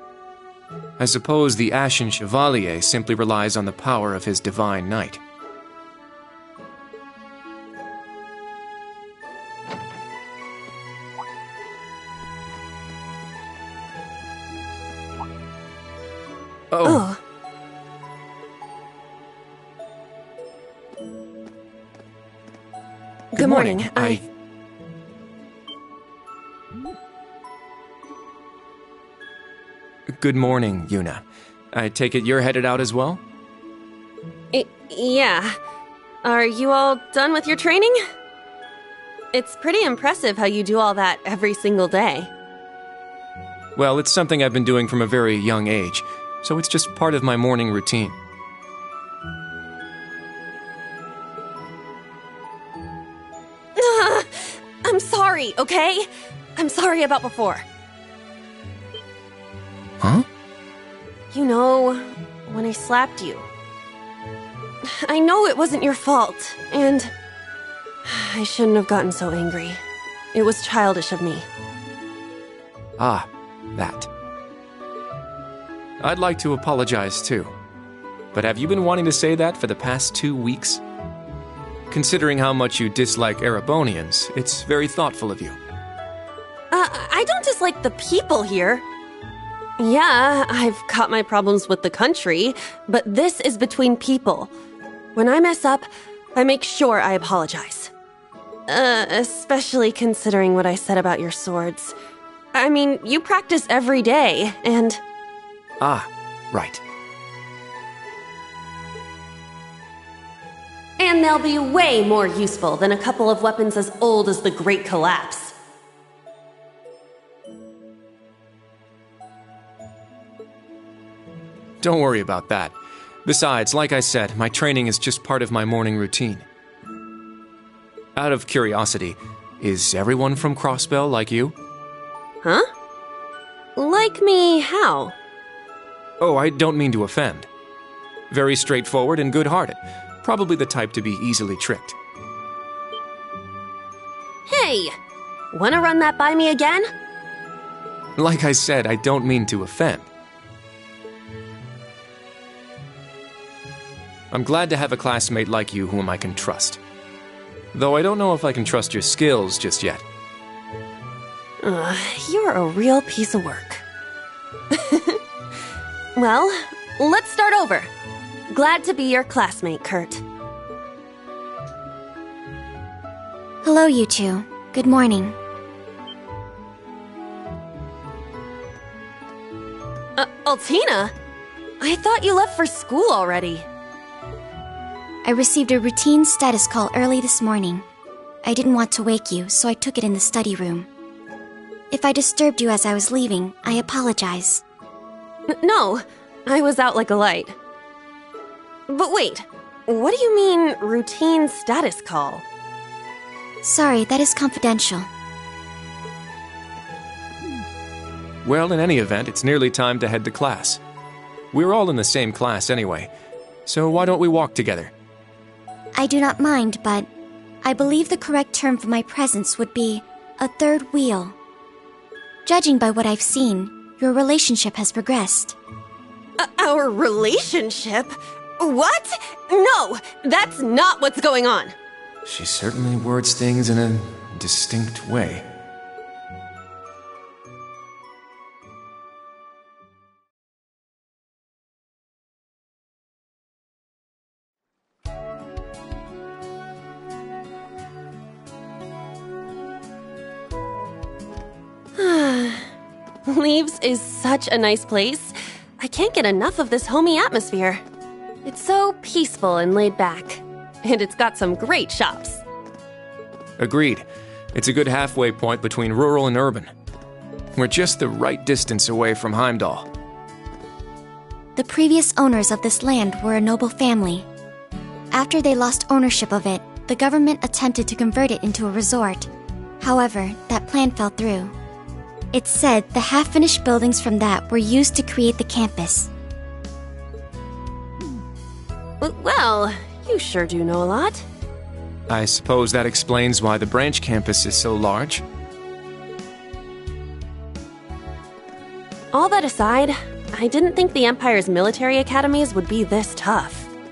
I suppose the Ashen Chevalier simply relies on the power of his divine knight. Oh, Oh, good, morning. I. Good morning, Juna. I take it you're headed out as well? I- yeah. Are you all done with your training? It's pretty impressive how you do all that every single day. Well, it's something I've been doing from a very young age, so it's just part of my morning routine. Okay? I'm sorry about before. Huh? You know, when I slapped you. I know it wasn't your fault, and I shouldn't have gotten so angry. It was childish of me. Ah, that. I'd like to apologize too. But have you been wanting to say that for the past two weeks? Considering how much you dislike Erebonians, it's very thoughtful of you. Uh, I don't dislike the people here. Yeah, I've got my problems with the country, but this is between people. When I mess up, I make sure I apologize. Uh, especially considering what I said about your swords. I mean, you practice every day, and Ah, right. And they'll be way more useful than a couple of weapons as old as the Great Collapse. Don't worry about that. Besides, like I said, my training is just part of my morning routine. Out of curiosity, is everyone from Crossbell like you? Huh? Like me, how? Oh, I don't mean to offend. Very straightforward and good hearted. Probably the type to be easily tricked. Hey! Wanna run that by me again? Like I said, I don't mean to offend. I'm glad to have a classmate like you whom I can trust. Though I don't know if I can trust your skills just yet. Ugh, you're a real piece of work. well, let's start over. Glad to be your classmate, Kurt. Hello, you two. Good morning. Uh, Altina? I thought you left for school already. I received a routine status call early this morning. I didn't want to wake you, so I took it in the study room. If I disturbed you as I was leaving, I apologize. No, I was out like a light. But wait, what do you mean, routine status call? Sorry, that is confidential. Well, in any event, it's nearly time to head to class. We're all in the same class anyway, so why don't we walk together? I do not mind, but I believe the correct term for my presence would be a third wheel. Judging by what I've seen, your relationship has progressed. Uh, our relationship? What? No, that's not what's going on. She certainly words things in a distinct way. Leeves is such a nice place. I can't get enough of this homey atmosphere. It's so peaceful and laid back. And it's got some great shops. Agreed. It's a good halfway point between rural and urban. We're just the right distance away from Heimdall. The previous owners of this land were a noble family. After they lost ownership of it, the government attempted to convert it into a resort. However, that plan fell through. It's said the half finished buildings from that were used to create the campus. Well, you sure do know a lot. I suppose that explains why the branch campus is so large. All that aside, I didn't think the Empire's military academies would be this tough.